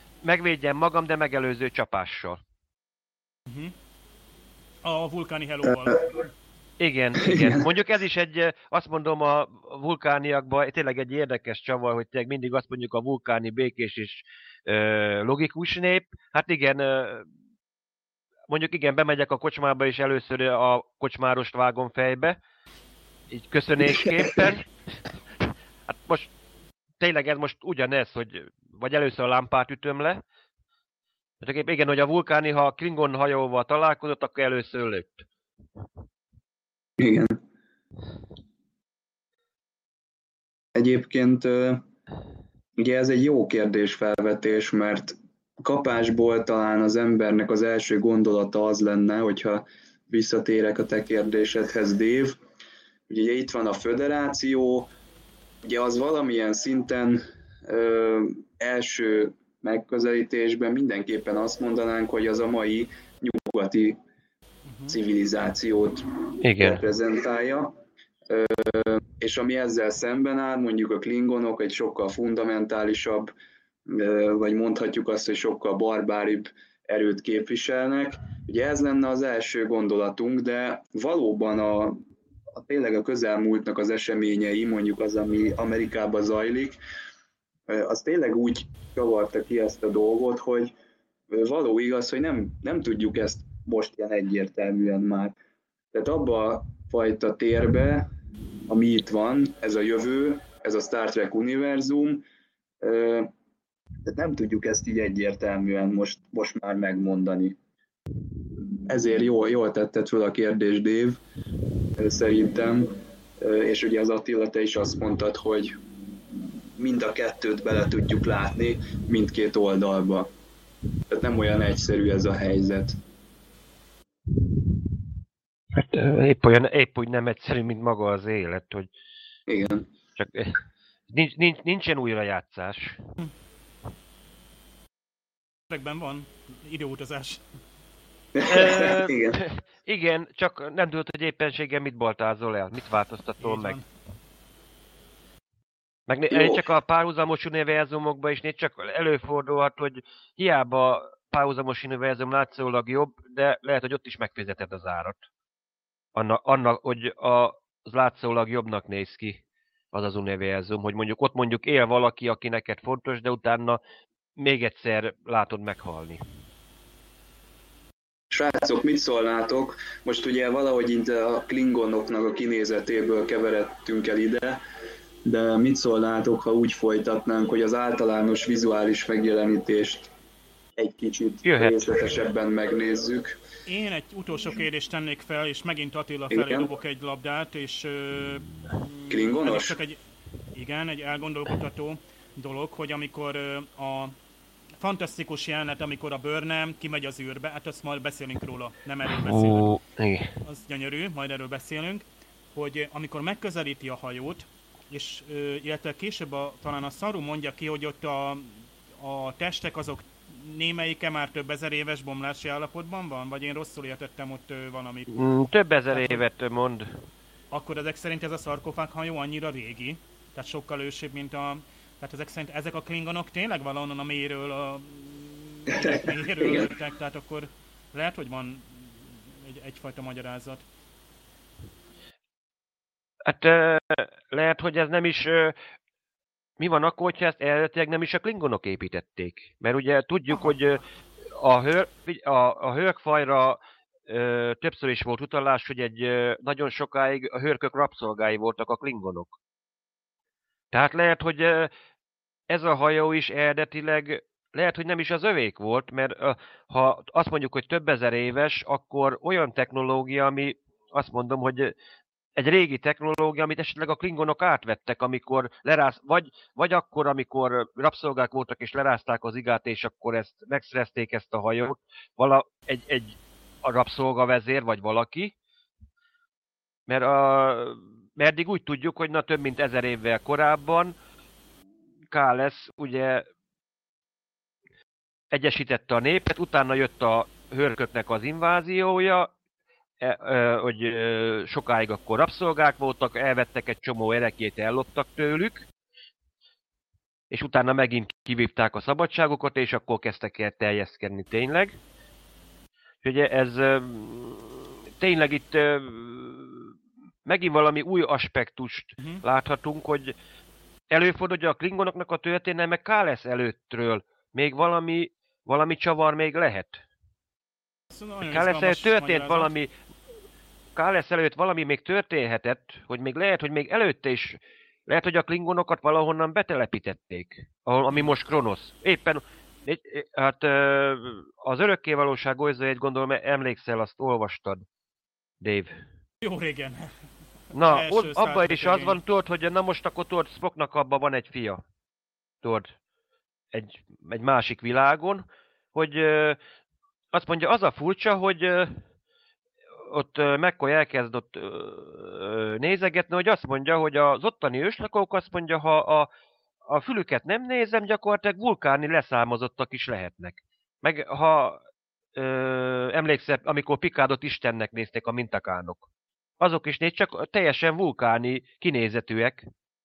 megvédjem magam, de megelőző csapással. Uh-huh. A vulkáni helóval. Igen, igen. Igen. Mondjuk ez is egy, azt mondom a vulkániakban, tényleg egy érdekes csavar, hogy tényleg mindig azt mondjuk a vulkáni békés és ö, logikus nép. Hát igen, ö, mondjuk igen, bemegyek a kocsmába, és először a kocsmárost vágom fejbe, így köszönésképpen. Hát most tényleg ez most ugyanez, hogy vagy először a lámpát ütöm le, csak épp igen, hogy a vulkáni, ha a Klingon hajóval találkozott, akkor először lőtt. Igen. Egyébként ugye ez egy jó kérdésfelvetés, mert kapásból talán az embernek az első gondolata az lenne, hogyha visszatérek a te kérdésedhez, Dév, ugye itt van a föderáció, ugye az valamilyen szinten ö, első megközelítésben mindenképpen azt mondanánk, hogy az a mai nyugati. Civilizációt Igen. reprezentálja, Ö, és ami ezzel szemben áll, mondjuk a klingonok egy sokkal fundamentálisabb, ö, vagy mondhatjuk azt, hogy sokkal barbáribb erőt képviselnek. Ugye ez lenne az első gondolatunk, de valóban a, a tényleg a közelmúltnak az eseményei, mondjuk az, ami Amerikában zajlik, az tényleg úgy kavarta ki ezt a dolgot, hogy való igaz, hogy nem, nem tudjuk ezt most ilyen egyértelműen már. Tehát abba a fajta térbe, ami itt van, ez a jövő, ez a Star Trek univerzum, tehát nem tudjuk ezt így egyértelműen most, most már megmondani. Ezért jól, jól tetted fel a kérdést, Dév, szerintem, és ugye az Attila, te is azt mondtad, hogy mind a kettőt bele tudjuk látni mindkét oldalba. Tehát nem olyan egyszerű ez a helyzet. Hát épp, olyan, épp úgy nem egyszerű, mint maga az élet, hogy Igen. csak ö, nincs, nincs, nincsen újrajátszás. Ezekben van időutazás. Igen. igen, csak nem tudod, hogy éppenséggel mit baltázol el, mit változtatol meg. van. Meg né- eh, csak a párhuzamos univerzumokban is négy csak előfordulhat, hogy hiába párhuzamos univerzum látszólag jobb, de lehet, hogy ott is megfizeted az árat. Anna, annak, hogy a, az látszólag jobbnak néz ki az az univerzum, hogy mondjuk ott mondjuk él valaki, aki neked fontos, de utána még egyszer látod meghalni. Srácok, mit szólnátok? Most ugye valahogy itt a klingonoknak a kinézetéből keveredtünk el ide, de mit szólnátok, ha úgy folytatnánk, hogy az általános vizuális megjelenítést egy kicsit Jöhet. részletesebben megnézzük? Én egy utolsó kérdést tennék fel, és megint Attila Igen. felé dobok egy labdát, és... Klingonos? Csak egy, igen, egy elgondolkodtató dolog, hogy amikor a fantasztikus jelenet, amikor a Burnham kimegy az űrbe, hát azt majd beszélünk róla, nem erről beszélünk. Ó, igen. az gyönyörű, majd erről beszélünk, hogy amikor megközelíti a hajót, és illetve később a, talán a Saru mondja ki, hogy ott a, a testek azok némelyike már több ezer éves bomlási állapotban van? Vagy én rosszul értettem ott valamit? Mm, több ezer tehát, évet mond. Akkor ezek szerint ez a szarkofág hajó annyira régi? Tehát sokkal ősibb, mint a... Tehát ezek szerint ezek a klingonok tényleg valahonnan a mélyről a mélyről jöttek, tehát akkor lehet, hogy van egy, egyfajta magyarázat. Hát lehet, hogy ez nem is... Mi van akkor, hogyha ezt eredetileg nem is a klingonok építették? Mert ugye tudjuk, hogy a, hör, a, a hörkfajra többször is volt utalás, hogy egy nagyon sokáig a hörkök rabszolgái voltak a klingonok. Tehát lehet, hogy ez a hajó is eredetileg lehet, hogy nem is az övék volt, mert ha azt mondjuk, hogy több ezer éves, akkor olyan technológia, ami azt mondom, hogy egy régi technológia, amit esetleg a klingonok átvettek, amikor leráz, vagy, vagy akkor, amikor rabszolgák voltak és lerázták az igát, és akkor ezt megszerezték ezt a hajót, vala, egy, egy a rabszolga vezér, vagy valaki, mert, a, mert eddig úgy tudjuk, hogy na több mint ezer évvel korábban Kálesz ugye egyesítette a népet, utána jött a hörköknek az inváziója, hogy e, sokáig akkor rabszolgák voltak, elvettek egy csomó erekét, elloptak tőlük, és utána megint kivívták a szabadságokat, és akkor kezdtek el teljeszkedni tényleg. Úgyhogy ez tényleg itt megint valami új aspektust uh-huh. láthatunk, hogy előfordul, hogy a klingonoknak a történelme Kálesz előttről még valami valami csavar még lehet. Kálesz előtt történt valami, Kálesz előtt valami még történhetett, hogy még lehet, hogy még előtte is, lehet, hogy a klingonokat valahonnan betelepítették, ami most Kronosz. Éppen, hát az örökké valóság egy gondolom, emlékszel, azt olvastad, Dave. Jó régen. Na, abban is az van, tudod, hogy na most akkor tudod, Spocknak abban van egy fia. Tudod, egy, egy másik világon, hogy azt mondja, az a furcsa, hogy ott McCoy elkezd ott nézegetni, hogy azt mondja, hogy az ottani őslakók azt mondja, ha a, a fülüket nem nézem, gyakorlatilag vulkáni leszámozottak is lehetnek. Meg ha ö, emlékszel, amikor Pikádot Istennek nézték a mintakánok. Azok is néz, csak teljesen vulkáni kinézetűek.